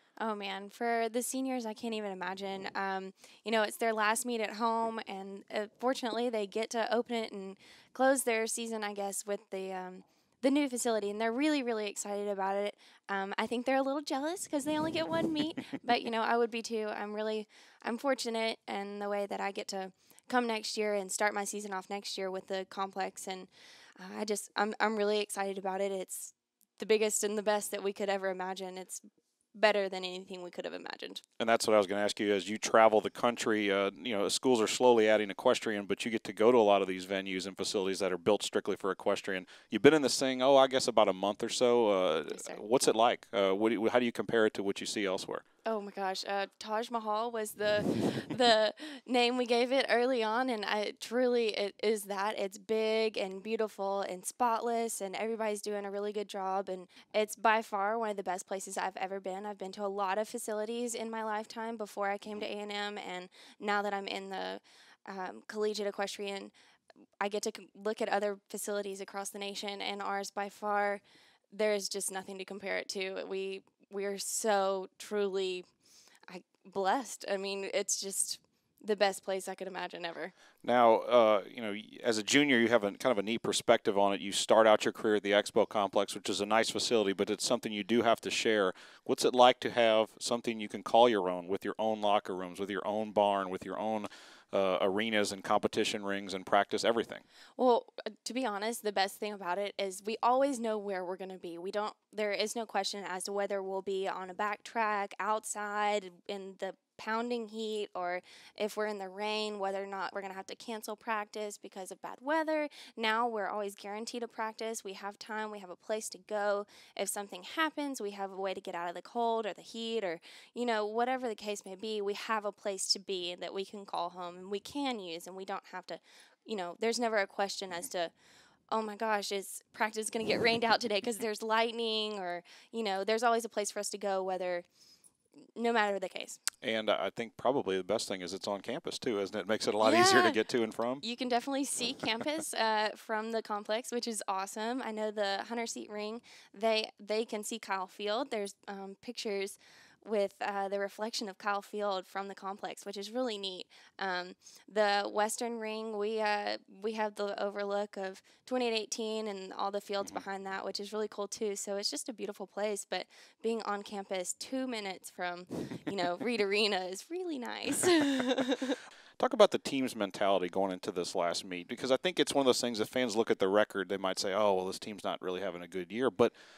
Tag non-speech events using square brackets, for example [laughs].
Oh man, for the seniors, I can't even imagine. Um, you know, it's their last meet at home, and uh, fortunately, they get to open it and close their season, I guess, with the um, the new facility, and they're really, really excited about it. Um, I think they're a little jealous because they only get one meet, [laughs] but you know, I would be too. I'm really, I'm fortunate in the way that I get to come next year and start my season off next year with the complex, and uh, I just, I'm, I'm really excited about it. It's the biggest and the best that we could ever imagine. It's better than anything we could have imagined. And that's what I was going to ask you as you travel the country. Uh, you know, schools are slowly adding equestrian, but you get to go to a lot of these venues and facilities that are built strictly for equestrian. You've been in this thing, oh, I guess about a month or so. Uh, yes, what's it like? Uh, what do you, how do you compare it to what you see elsewhere? Oh my gosh, uh, Taj Mahal was the the name we gave it early on, and I truly it is that. It's big and beautiful and spotless, and everybody's doing a really good job. And it's by far one of the best places I've ever been. I've been to a lot of facilities in my lifetime before I came to A and M, and now that I'm in the um, collegiate equestrian, I get to look at other facilities across the nation, and ours by far there's just nothing to compare it to. We we are so truly blessed. I mean, it's just the best place I could imagine ever. Now, uh, you know, as a junior, you have a kind of a neat perspective on it. You start out your career at the Expo Complex, which is a nice facility, but it's something you do have to share. What's it like to have something you can call your own, with your own locker rooms, with your own barn, with your own uh, arenas and competition rings and practice everything. Well, uh, to be honest, the best thing about it is we always know where we're going to be. We don't. There is no question as to whether we'll be on a back track, outside, in the pounding heat or if we're in the rain, whether or not we're going to have to cancel practice because of bad weather. Now we're always guaranteed a practice. We have time, we have a place to go. If something happens, we have a way to get out of the cold or the heat or, you know, whatever the case may be, we have a place to be that we can call home and we can use and we don't have to, you know, there's never a question as to, oh my gosh, is practice going to get rained out today because there's lightning or, you know, there's always a place for us to go, whether no matter the case. And I think probably the best thing is it's on campus too, isn't it? it makes it a lot yeah. easier to get to and from. You can definitely see campus [laughs] uh, from the complex, which is awesome. I know the Hunter Seat Ring, they they can see Kyle Field. There's um, pictures with uh, the reflection of Kyle Field from the complex, which is really neat. Um, the Western Ring, we uh, we have the overlook of 2818 and all the fields mm-hmm. behind that, which is really cool too. So it's just a beautiful place. But being on campus, two minutes from, you know, [laughs] Reed Arena is really nice. [laughs] [laughs] Talk about the team's mentality going into this last meet because I think it's one of those things. If fans look at the record, they might say, "Oh, well, this team's not really having a good year," but